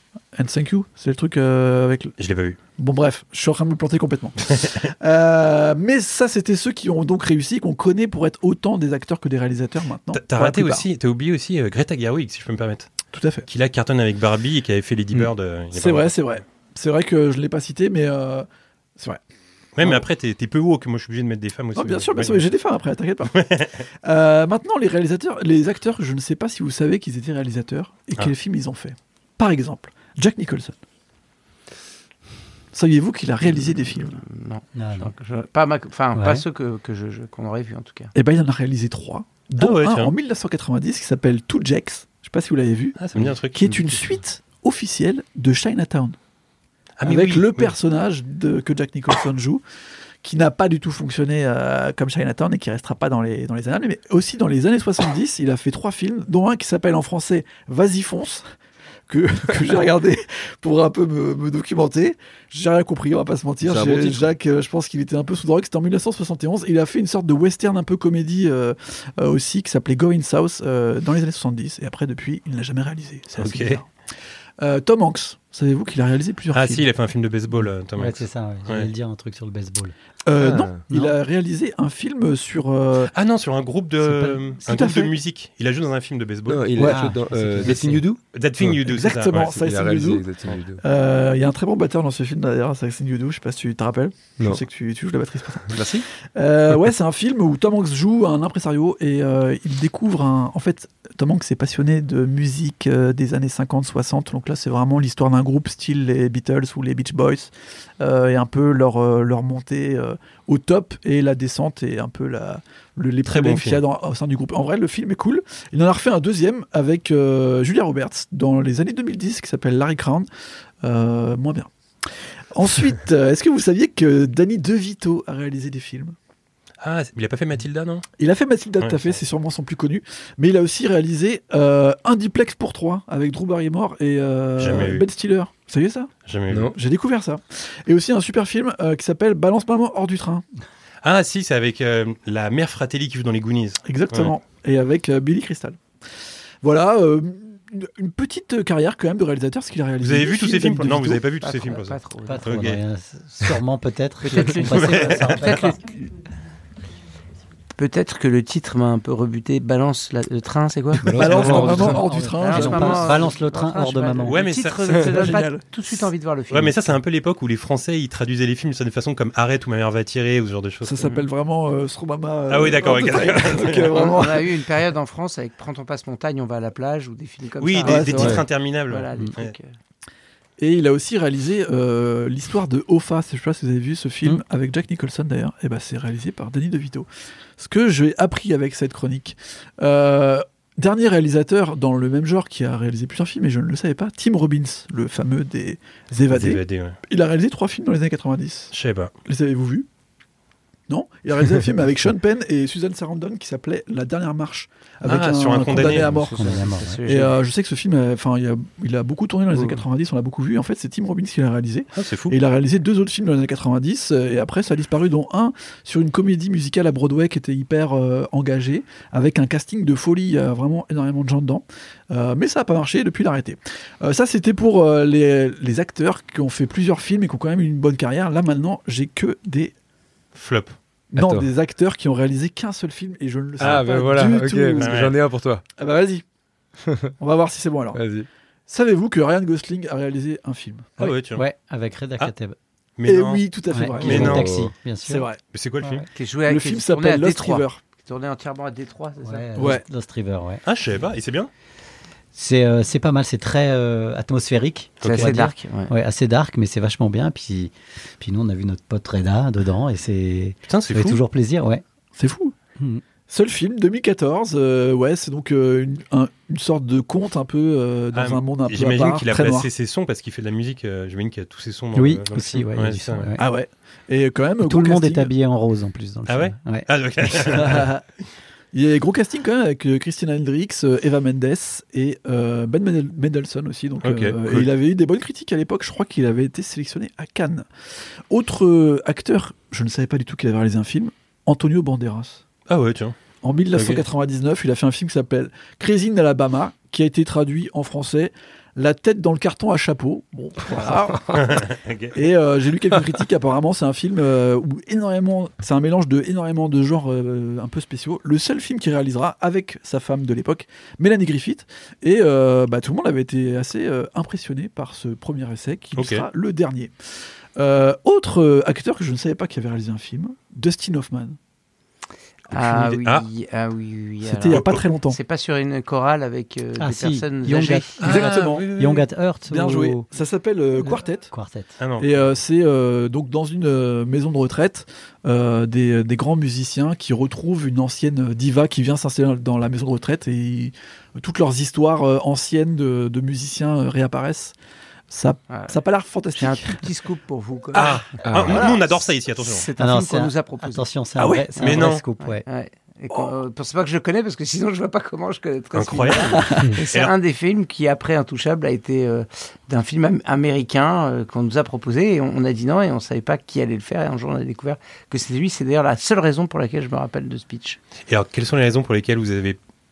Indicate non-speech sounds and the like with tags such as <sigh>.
And Thank You, c'est le truc euh, avec. Je l'ai pas vu. Bon, bref, je suis en train de me <laughs> planter complètement. Euh, mais ça, c'était ceux qui ont donc réussi, qu'on connaît pour être autant des acteurs que des réalisateurs maintenant. T'as- T'as Pour bah. la raté plupart. aussi, t'as oublié aussi euh, Greta Gerwig, si je peux me permettre, Tout à fait. qui là cartonne avec Barbie et qui avait fait Lady Mm. Bird. euh, il y a C'est pas vrai, longtemps. c'est vrai. C'est vrai que je l'ai pas cité, mais euh, c'est vrai. Ouais, mais après, t'es t'es peu woke. Moi, je suis obligé de mettre des femmes aussi. Non, Oh, bien euh, sûr, bien ouais. sûr, j'ai des fins après, <laughs> t'inquiète pas. Euh, maintenant, les réalisateurs, les acteurs, je ne sais pas si vous savez qu'ils étaient réalisateurs et Ah. quels films ils ont fait. Par exemple, Jack Nicholson. Saviez-vous qu'il a réalisé des films Non. Ah, non. Je- pas, ma- enfin, Ouais. pas ceux que, que je, je- qu'on aurait vu en tout cas. Eh ben, il en a réalisé trois, dont Ah ouais, un tiens. en 1990 qui s'appelle Two Jacks. Je sais pas si vous l'avez vu, Ah, ça me dit un truc. qui est une suite officielle de Chinatown. Ah, mais avec oui, le oui. personnage de, que Jack <coughs> Nicholson joue, qui n'a pas du tout fonctionné euh, comme Chinatown et qui restera pas dans les, dans les années. Mais aussi dans les années 70, il a fait trois films, dont un qui s'appelle en français Vas-y fonce, que, <laughs> que j'ai regardé pour un peu me, me documenter. J'ai rien compris, on va pas se mentir. C'est un J'ai- bon titre. Jacques, euh, je pense qu'il était un peu sous drogue. C'était en 1971. Il a fait une sorte de western un peu comédie euh, euh, aussi qui s'appelait Going South euh, dans les années 70. Et après, depuis, il ne l'a jamais réalisé. C'est assez Ok. bizarre. Euh, Tom Hanks, savez-vous qu'il a réalisé plusieurs Ah, films si, il a fait un film de baseball, euh, Tom Ouais, Hanks. c'est ça, ouais. j'allais Ouais. le dire un truc sur le baseball. Euh, Ah, non, il non. a réalisé un film sur. euh, Ah non, sur un groupe de, euh, C'est pas- un Tout à groupe de fait. musique. Il a joué dans un film de baseball. Non, il Ouais. a joué dans Ah, euh, c'est- The Thing You Do. That Thing You Do. c'est ça, Exactement, ouais. ça, il c'est a Thing You réalisé Do. The Thing You Do. euh, Il y a un très bon batteur dans ce film d'ailleurs, c'est Axel Yudou, je sais pas si tu te rappelles. Non. Ah, Je sais que tu, tu joues de la batterie. c'est pour ça. Merci. Euh, ouais, c'est un film où Tom Hanks joue un impresario et euh, il découvre un. En fait, Tom Hanks est passionné de musique euh, des années 50-60, donc là c'est vraiment l'histoire d'un groupe style les Beatles ou les Beach Boys euh, et un peu leur, euh, leur montée euh, au top et la descente et un peu la, le, les Très problèmes bon qu'il y a dans- au sein du groupe. En vrai, le film est cool. Il en a refait un deuxième avec euh, Julia Roberts dans les années 2010 qui s'appelle Larry Crown. Euh, moins bien. Ensuite, euh, est-ce que vous saviez que Danny DeVito a réalisé des films Ah, c'est- il a pas fait Mathilda, non Il a fait Mathilda, Ouais, tout à fait, ouais. c'est sûrement son plus connu. Mais il a aussi réalisé euh, Un duplex pour trois avec Drew Barrymore et euh, Jamais vu. Ben Stiller. Vous saviez ça Jamais vu. Non. J'ai découvert ça. Et aussi un super film euh, qui s'appelle Balance maman hors du train. Ah, si, c'est avec euh, la mère Fratelli qui joue dans les Goonies. Exactement. Et avec euh, Billy Crystal. Voilà, euh, une- une petite carrière quand même de réalisateur, ce qu'il a réalisé. Vous avez des vu tous ces films d'Annie Non, vous DeVito. avez pas vu tous Pas ces trop, films. pour ça. pas trop. Pas trop, Ok. non, il y en a sûrement peut-être. qui <laughs> Peut-être sont le- passés, euh, ça rappelle Peut-être pas. le- Peut-être que le titre m'a un peu rebuté. Balance la- le train, c'est quoi Balance Maman maman hors du hors du train. Balance j'aime maman. pas. Balance le train hors de maman. Ouais, Ouais, mais mais ça- titre ne te donne Génial. pas tout de suite envie de voir le film. Ouais, mais ça, c'est un peu l'époque où les Français ils traduisaient les films d'une certaine façon comme Arrête ou Ma mère va tirer ou ce genre de choses. Ça s'appelle vraiment euh, Stromama. euh, Ah oui, d'accord, <laughs> ok. Donc, euh, On vraiment. a eu une période en France avec Prends ton passe-montagne, on va à la plage ou des films comme Oui, ça. des, Ouais, des c'est titres vrai. interminables. Voilà, des Ouais. trucs, euh, Et il a aussi réalisé euh, l'histoire de Hoffa. Je sais pas si vous avez vu ce Hmm. film avec Jack Nicholson d'ailleurs. Et ben c'est réalisé par Danny DeVito. Ce que j'ai appris avec cette chronique. Euh, dernier réalisateur dans le même genre qui a réalisé plusieurs films, et je ne le savais pas, Tim Robbins, le fameux des Des évadés. évadés, ouais. Il a réalisé trois films dans les années 90. Je sais pas. Les avez-vous vus Non Il a réalisé <laughs> un film avec Sean Penn et Susan Sarandon qui s'appelait La dernière marche. Avec Ah, sur un condamné. à mort. Qu'on est à mort, ouais. c'est- Et euh, je sais que ce film, euh, enfin, il, a, il a beaucoup tourné dans les Ouais. années 90, on l'a beaucoup vu. En fait, c'est Tim Robbins qui l'a réalisé. Ah, c'est fou. Et il a réalisé deux autres films dans les années 90, euh, et après ça a disparu, dont un sur une comédie musicale à Broadway qui était hyper euh, engagée, avec un casting de folie, il y a vraiment énormément de gens dedans. Euh, mais ça n'a pas marché, et depuis il a arrêté. Euh, ça c'était pour euh, les, les acteurs qui ont fait plusieurs films et qui ont quand même eu une bonne carrière. Là maintenant, j'ai que des... Flop. Non, Attends. des acteurs qui ont réalisé qu'un seul film et je ne le sais Ah, pas ben voilà, ok, du tout. parce que Ouais. j'en ai un pour toi. Ah bah <laughs> vas-y, on va voir si c'est bon alors. Vas-y. Savez-vous que Ryan Gosling a réalisé un film Ah ouais, tiens. Ouais, avec Reda Ah, Kateb. Mais Eh non. oui, tout à fait Ouais, vrai. qui Mais joue non. en taxi, bien sûr. C'est vrai. Mais c'est quoi le film Qui est joué à- Le qui film est tourné à s'appelle Lost Détroit. River. Qui est Tourné entièrement à Détroit, c'est ça Ouais, Ouais. Lost- Lost River, ouais. Ah, je savais pas. Et c'est bien C'est euh, c'est pas mal, c'est très euh, atmosphérique. C'est on va assez dire. dark. ouais. Ouais, assez dark, mais c'est vachement bien. Puis, puis nous, on a vu notre pote Reda dedans et c'est Putain, ça c'est fait fou. toujours plaisir, ouais. C'est fou. Mhm. Seul film, 2014. euh, ouais, c'est donc euh, une, un- une sorte de conte un peu euh, dans Ah, un monde un peu à J'imagine part, qu'il a très placé noir. ses sons parce qu'il fait de la musique. euh, J'imagine qu'il y a tous ses sons dans oui, le- dans le aussi, film. ouais. il y a du c'est ça, son, ouais. ouais. Ah ouais. Et quand même. Tout gros le monde est casting. habillé en rose en plus dans le Ah film. Ouais. Ah, ok. <laughs> <laughs> Il y a gros casting quand même avec euh, Christina Hendricks, euh, Eva Mendes et euh, Ben Mendel- Mendelssohn aussi. Donc, Ok, euh, cool. et il avait eu des bonnes critiques à l'époque. Je crois qu'il avait été sélectionné à Cannes. Autre euh, acteur, je ne savais pas du tout qu'il avait réalisé un film. Antonio Banderas. Ah ouais, tiens. En 1999, il a fait un film qui s'appelle Crazy in Alabama, qui a été traduit en français La tête dans le carton à chapeau. Bon, voilà. Et euh, j'ai lu quelques critiques. Apparemment, c'est un film euh, où énormément, c'est un mélange de énormément de genres euh, un peu spéciaux. Le seul film qu'il réalisera avec sa femme de l'époque, Mélanie Griffith. Et euh, bah, tout le monde avait été assez euh, impressionné par ce premier essai, qui Ok. sera le dernier. Euh, autre euh, acteur que je ne savais pas qui avait réalisé un film, Dustin Hoffman. Ah Aucune oui, idée. ah oui, oui, oui, C'était il alors. n'y a pas très longtemps. C'est Ah, pas sur une chorale avec euh, Ah, des si, personnes Young âgées. At- Exactement. Young at Heart. Bien ou- joué. Ça s'appelle euh, Quartet. Quartet. Ah non. Et euh, c'est euh, donc dans une euh, maison de retraite euh, des, des grands musiciens qui retrouvent une ancienne diva qui vient s'installer dans la maison de retraite et ils- toutes leurs histoires euh, anciennes de, de musiciens euh, réapparaissent. Ça Voilà. ça n'a pas l'air J'ai fantastique. un tout petit scoop pour vous. quoi. Ah, ah, Ah, nous, on adore ça ici, attention. C'est Ah un non, film c'est qu'on un- nous a proposé. Attention, c'est un Ah oui, vrai, c'est mais un vrai non. scoop, ouais. Ouais. Et qu'on- euh, pour ça que je le connais parce que sinon je vois pas comment je connaîtrais. ce film. Incroyable. Et ah, <laughs> C'est Et alors- un des films qui après Intouchable a été euh, d'un film am- américain euh, qu'on nous a proposé et on, on a dit non et on savait pas qui allait le faire et un jour on a découvert que c'était lui. C'est d'ailleurs la seule raison pour laquelle je me rappelle de ce pitch. Et alors, quelles sont les raisons pour lesquelles vous avez